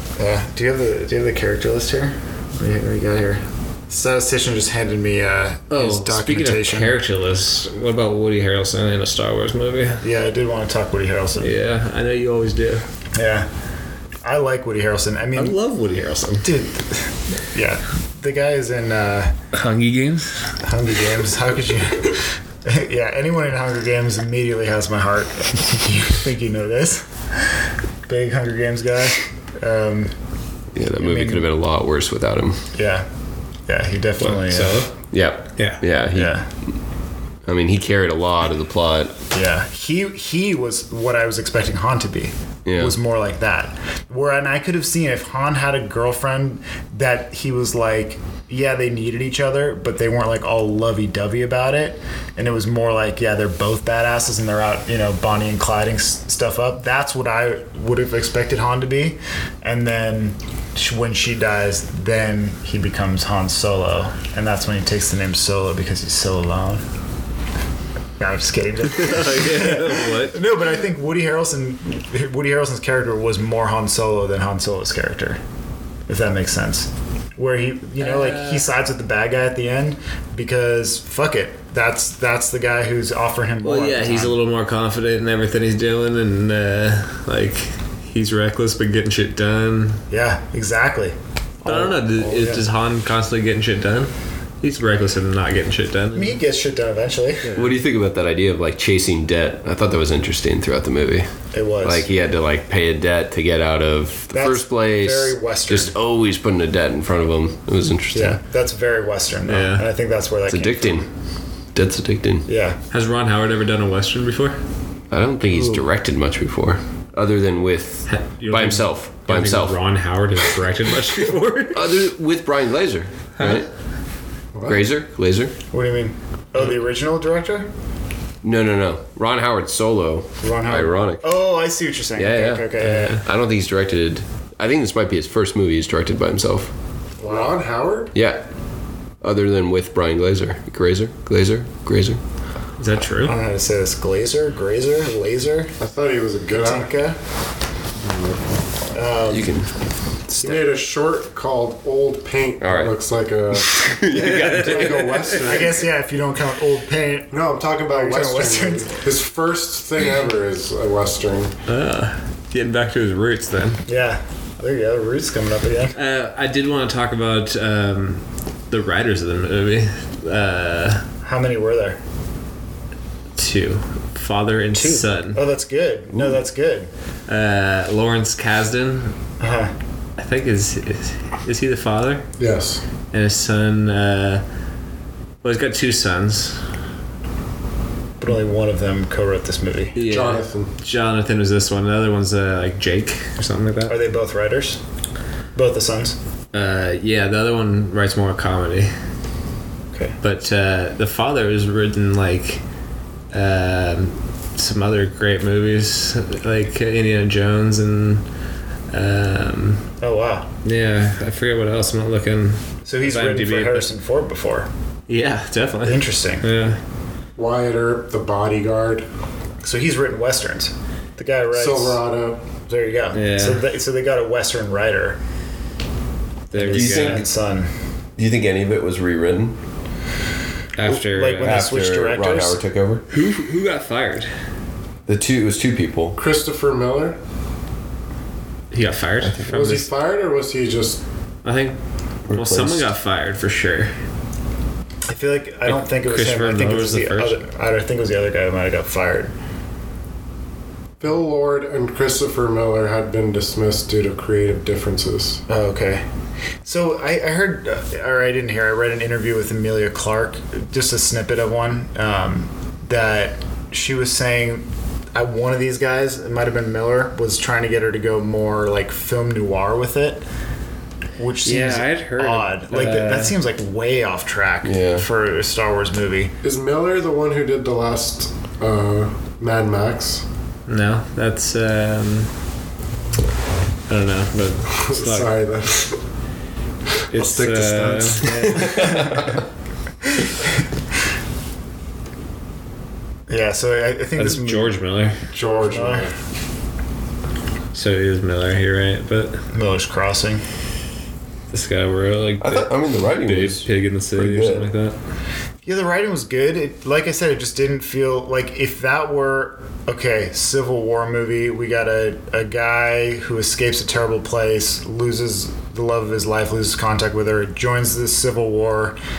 Yeah. Do you have the Do you have the character list here? What do you, what do you got here? Statistician just handed me uh, his Oh, speaking of documentation. character lists, what about Woody Harrelson in a Star Wars movie? yeah, I did want to talk Woody Harrelson. Yeah. Yeah, I know you always do. I like Woody Harrelson. I mean, I love Woody Harrelson. dude. Yeah, the guy is in uh, Hungry Games? Hunger Games. How could you? yeah, anyone in Hunger Games immediately has my heart. you think you know this? Big Hunger Games guy. Um, Yeah, that movie mean- could have been a lot worse without him. yeah, yeah, he definitely. uh, So? Yeah. Yeah. Yeah. He, yeah. I mean, he carried a lot of the plot. Yeah, he he was what I was expecting Han to be. Yeah. Was more like that. Where and I could have seen if Han had a girlfriend that he was like, yeah, they needed each other, but they weren't like all lovey dovey about it. And it was more like, yeah, they're both badasses and they're out, you know, Bonnie and Clyding s- stuff up. That's what I would have expected Han to be. And then sh- when she dies, then he becomes Han Solo, and that's when he takes the name Solo because he's so alone. No, I'm just kidding. what? no, but I think Woody Harrelson, Woody Harrelson's character was more Han Solo than Han Solo's character, if that makes sense. Where he, you know, like he sides with the bad guy at the end because fuck it, that's that's the guy who's offering him. Well, more at yeah, the he's a time. little more confident in everything he's doing, and uh, like he's reckless but getting shit done. Yeah, exactly. But I don't know. Does, is, does Han constantly getting shit done? He's reckless and not getting shit done. He gets shit done eventually. What do you think about that idea of like chasing debt? I thought that was interesting throughout the movie. It was Like he had to like pay a debt to get out of the That's first place. very Western. Just always putting a debt in front of him. It was interesting. yeah, that's very Western. Though, Yeah. and I think that's where that It's came addicting. Debt's addicting. Yeah, Has Ron Howard ever done a western before? I don't think he's directed much before, other than with You don't by think- himself. you By don't think himself. Ron Howard has directed much before. Other with Brian Glazer, right? Grazer, Glazer. what do you mean? Oh, the original director, No, no, no. Ron Howard solo. Ron Howard. Ironic. Oh, I see what you're saying. Yeah, okay, yeah. okay, okay, yeah. I don't think he's directed. I think this might be his first movie he's directed by himself. Ron Howard? Yeah. Other than with Brian Glazer, Grazer, Glazer, Grazer. Is that true? I don't know how to say this. Glazer, Grazer, Laser, I thought he was a good actor. Tinka. you can. He made a short called Old Paint. All right. That looks like a, like a Western. I guess yeah. If you don't count old paint, No, I'm talking talking about about Western. Westerns? movie. His first thing ever is a Western. Getting back to his roots then. yeah. There you go. The roots coming up again. Uh, I did want to talk about um, the writers of the movie. Uh, How many were there? two. Father and son. Oh, that's good. No, that's good. Uh, Lawrence Kasdan, Uh-huh. I think is, is is he the father? Yes. And his son uh, well he's got two sons. But only one of them co-wrote this movie. Yeah. Jonathan. Jonathan was this one. The other one's uh, like Jake or something like Are that. they both writers? Both the sons. Uh, yeah, the other one writes more comedy. Okay. But uh, the father has written like um, some other great movies, like Indiana Jones and um, Oh wow. yeah, I forget what else. I'm not looking. So he's It's written for IMDb, Harrison Ford before. Yeah, definitely. Interesting. Yeah, Wyatt Earp, The Bodyguard, So he's written westerns. The guy writes. Silverado. There you go. Yeah. So they, so they got a western writer there Do we you go. think- and son. Do you think any of it was rewritten After Like when they after- switched Uh, directors. Ron Howard took over? who who got fired? The two it was two people. Christopher Miller. He got fired. from Was he this- fired or was he just. I think. Well, Replaced. someone got fired for sure. I feel like I don't think it was him. Christopher I think it Miller was was the the first? other. I think it was the other guy who might have got fired. Bill Lord and Christopher Miller had been dismissed due to creative differences. Oh, okay. So I, I heard, uh, or I didn't hear, I read an interview with Amelia Clark, just a snippet of one, um, that she was saying I, one of these guys, it might have been Miller, was trying to get her to go more like film noir with it. Which seems Yeah, I'd heard, odd. Like that, uh, that seems like way off track Yeah. for a Star Wars movie. Is Miller the one who did the last uh, Mad Max? No, that's um, I don't know, but it's not- Sorry, that's It's, stick to uh, Yeah, so I, I think That's this uh, George Miller. George. Miller. Miller. So it is Miller, you're right. But Miller's Crossing. this guy wrote like I the thought I mean the writing Big was Pig in the City or pretty something like that. Yeah, the writing was good. It, like I said, it just didn't feel like if that were okay, Civil War movie. We got a a guy who escapes a terrible place, loses the love of his life, loses contact with her, joins the Civil War.